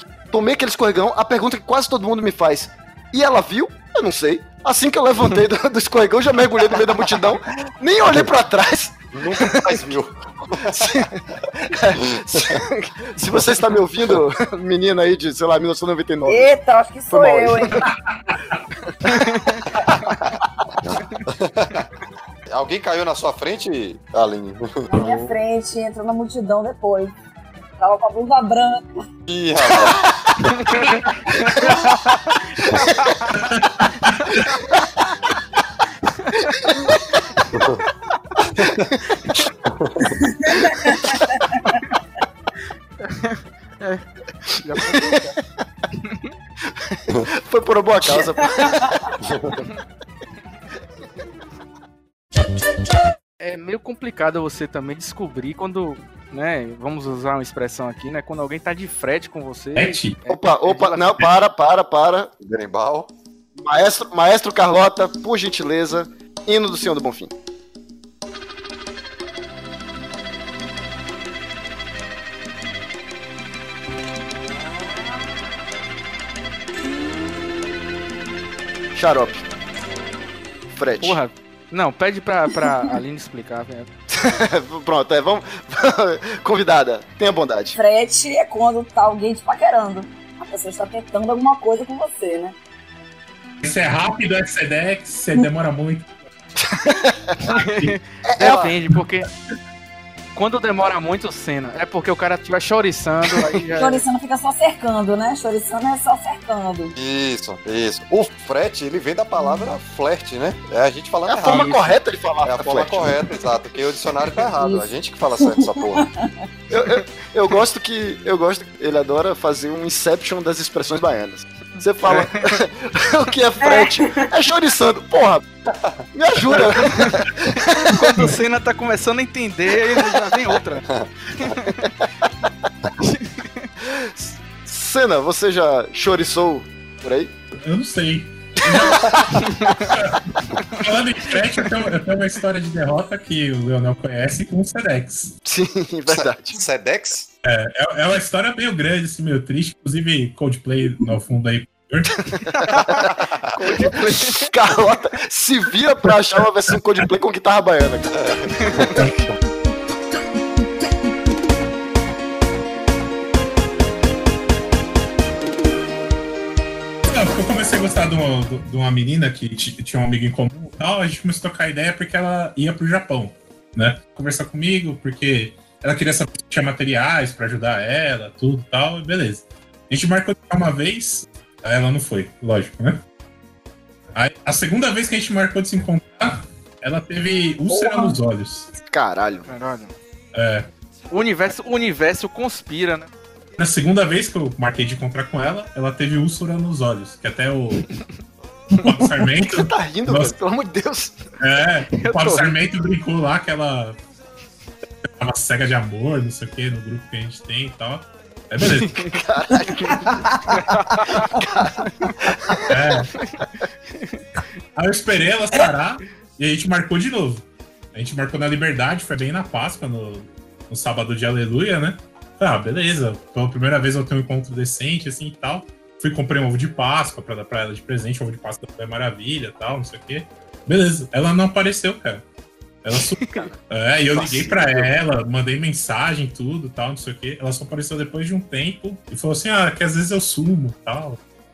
Tomei aquele escorregão, a pergunta que quase todo mundo me faz. E ela viu? Eu não sei. Assim que eu levantei do, do escorregão, já mergulhei no meio da multidão, nem olhei pra trás. Nunca mais viu. Se, se, se você está me ouvindo, menina aí de, sei lá, 1999. Eita, acho que sou eu, hein? Alguém caiu na sua frente, Aline? Na minha frente, entrou na multidão depois. Tava com a blusa branca. Ih, rapaz. Já Foi por uma boa causa. É meio complicado você também descobrir quando, né, vamos usar uma expressão aqui, né, quando alguém tá de frete com você. Pet? É- Opa, opa, não, para, para, para. Berimbau. Maestro, Maestro Carlota, por gentileza, hino do Senhor do Bonfim. Xarope. Frete. Porra, não, pede pra, pra Aline explicar. velho. Pronto, é, vamos. Convidada, tenha bondade. Frete é quando tá alguém te paquerando. A pessoa está tentando alguma coisa com você, né? Se é rápido, é Sedex, se demora muito. Depende, porque quando demora muito cena, é porque o cara estiver choriçando, aí já... Choriçando fica só cercando, né? Choriçando é só cercando. Isso, isso. O frete, ele vem da palavra flerte, né? É a gente falando É a errado. forma Isso. correta de falar. É a forma flerte. correta, exato. Porque o dicionário tá errado. A gente que fala certo essa porra. Eu, eu, eu gosto que. Eu gosto que ele adora fazer um inception das expressões baianas. Você fala o que é frete? É choriçando. Porra, me ajuda. quando o Senna tá começando a entender, aí já vem outra. Senna, você já choriçou por aí? Eu não sei. Falando em frete, eu tenho, eu tenho uma história de derrota que o Leonel conhece com o Sedex. Sim, verdade. Sedex? É, é, é uma história meio grande, assim, meio triste. Inclusive, Coldplay no fundo aí. Carlota se vira pra achar uma versão Coldplay com guitarra baiana. cara. Eu comecei a gostar de uma, de uma menina que tinha um amigo em comum tal. A gente começou a trocar ideia porque ela ia pro Japão, né? Conversar comigo, porque ela queria saber se tinha materiais pra ajudar ela, tudo tal, beleza. A gente marcou uma vez, aí ela não foi, lógico, né? Aí, a segunda vez que a gente marcou de se encontrar, ela teve úlcera Porra. nos olhos. Caralho. Caralho. É, O universo, o universo conspira, né? Na segunda vez que eu marquei de encontrar com ela, ela teve úlcera nos olhos, que até o, o Pablo Sarmento Você tá rindo, Nossa. Pelo amor de Deus. É, Eu o Pablo Sarmento brincou lá que ela tava cega de amor, não sei o que, no grupo que a gente tem e tal. É beleza. É. Aí eu esperei ela sarar e a gente marcou de novo. A gente marcou na Liberdade, foi bem na Páscoa, no, no sábado de Aleluia, né? Ah, beleza. Pela primeira vez eu tenho um encontro decente, assim e tal. Fui comprei um ovo de Páscoa pra dar pra ela de presente, ovo de Páscoa da Maravilha e tal, não sei o quê. Beleza. Ela não apareceu, cara. Ela sumiu. É, e eu liguei pra ela, mandei mensagem, tudo tal, não sei o quê. Ela só apareceu depois de um tempo e falou assim: ah, que às vezes eu sumo tal.